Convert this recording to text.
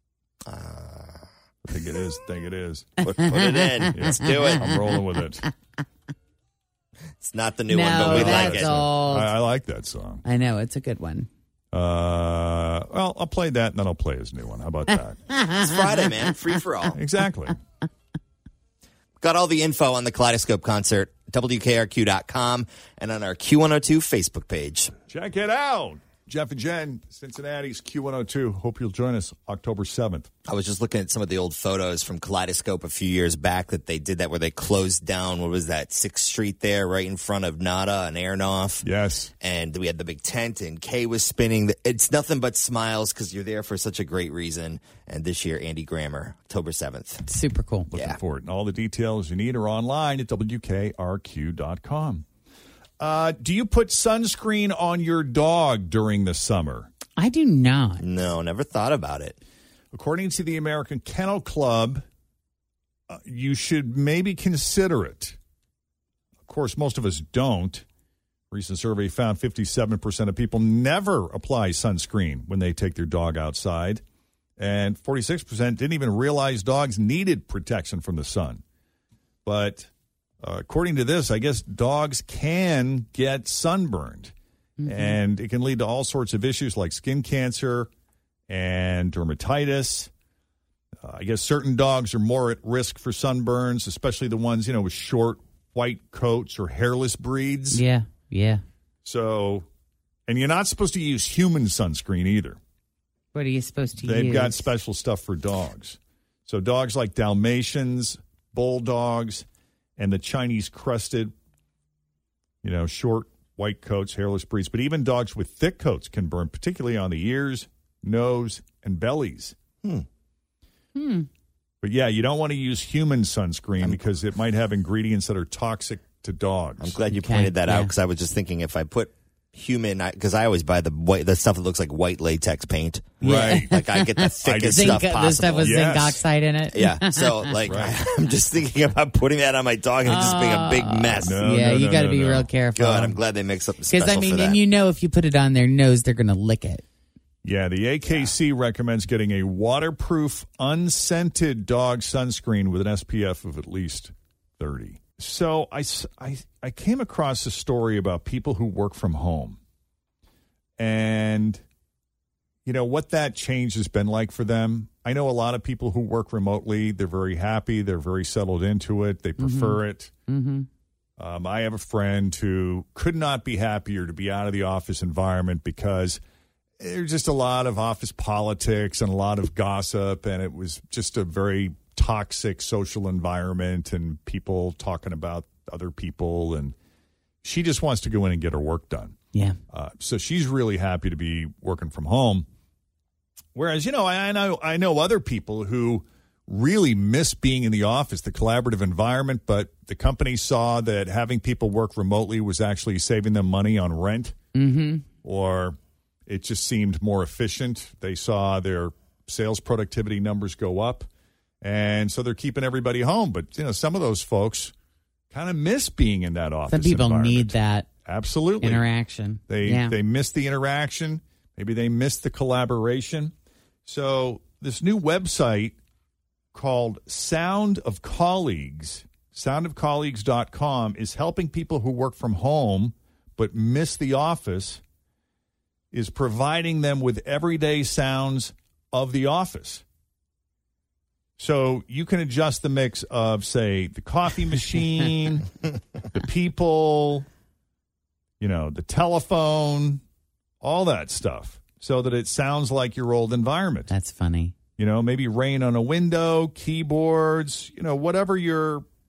I think it is. Think it is. put, put it in Yeah. let's do it I'm rolling with it. it's not the new no, one but we that's like it old. I, I like that song. I know. It's a good one. Uh, well, I'll play that and then I'll play his new one. How about that? it's friday man free for all exactly. got all the info on the kaleidoscope concert wkrq.com and on our q102 facebook page Check it out. Jeff and Jen, Cincinnati's Q102. Hope you'll join us October 7th. I was just looking at some of the old photos from Kaleidoscope a few years back that they did that where they closed down what was that Sixth Street there right in front of Nada and Aronoff. Yes. And we had the big tent and Kay was spinning. It's nothing but smiles because you're there for such a great reason. And this year, Andy Grammer, October 7th. Super cool. Looking for it. And all the details you need are online at wkrq.com. Uh, do you put sunscreen on your dog during the summer? I do not. No, never thought about it. According to the American Kennel Club, uh, you should maybe consider it. Of course, most of us don't. Recent survey found 57% of people never apply sunscreen when they take their dog outside, and 46% didn't even realize dogs needed protection from the sun. But Uh, according to this, I guess dogs can get sunburned, Mm-hmm. and it can lead to all sorts of issues like skin cancer and dermatitis. Uh, I guess certain dogs are more at risk for sunburns, especially the ones you know with short white coats or hairless breeds. Yeah, yeah. So, and you're not supposed to use human sunscreen either. What are you supposed to They've use? got special stuff for dogs. So dogs like Dalmatians, bulldogs, and the Chinese crested, you know, short white coats, hairless breeds. But even dogs with thick coats can burn, particularly on the ears, nose, and bellies. Hmm. But yeah, you don't want to use human sunscreen because it might have ingredients that are toxic to dogs. I'm glad you pointed that out because I was just thinking if I put human, because I, always buy the white, the stuff that looks like white latex paint. Right. Like I get the thickest zinc, stuff The stuff possible. with zinc oxide in it. Yeah. So like I'm just thinking about putting that on my dog and it just being a big mess. Oh. No, Yeah, no, you no, gotta no, be no. real careful. Good. I'm glad they mixed up the Because special I mean, for that. and you know, if you put it on their nose, they're going to lick it. Yeah, the AKC recommends getting a waterproof, unscented dog sunscreen with an SPF of at least 30. So I, s- I- I came across a story about people who work from home and, you know, what that change has been like for them. I know a lot of people who work remotely, they're very happy, they're very settled into it, they prefer it. Mm-hmm. Um, I have a friend who could not be happier to be out of the office environment because there's just a lot of office politics and a lot of gossip, and it was just a very toxic social environment and people talking about other people. And she just wants to go in and get her work done. Yeah. Uh, so she's really happy to be working from home. Whereas, you know, I, I know I know other people who really miss being in the office, the collaborative environment, but the company saw that having people work remotely was actually saving them money on rent Mm-hmm. or it just seemed more efficient. They saw their sales productivity numbers go up, and so they're keeping everybody home. But you know, some of those folks kind of miss being in that office. Some people environment. need that absolutely interaction. They yeah. they miss the interaction. Maybe they miss the collaboration. So this new website called Sound of Colleagues, soundofcolleagues.com is helping people who work from home but miss the office is providing them with everyday sounds of the office. So you can adjust the mix of say the coffee machine, the people, you know, the telephone, all that stuff, so that it sounds like your old environment. That's funny. You know, maybe rain on a window, keyboards, you know, whatever your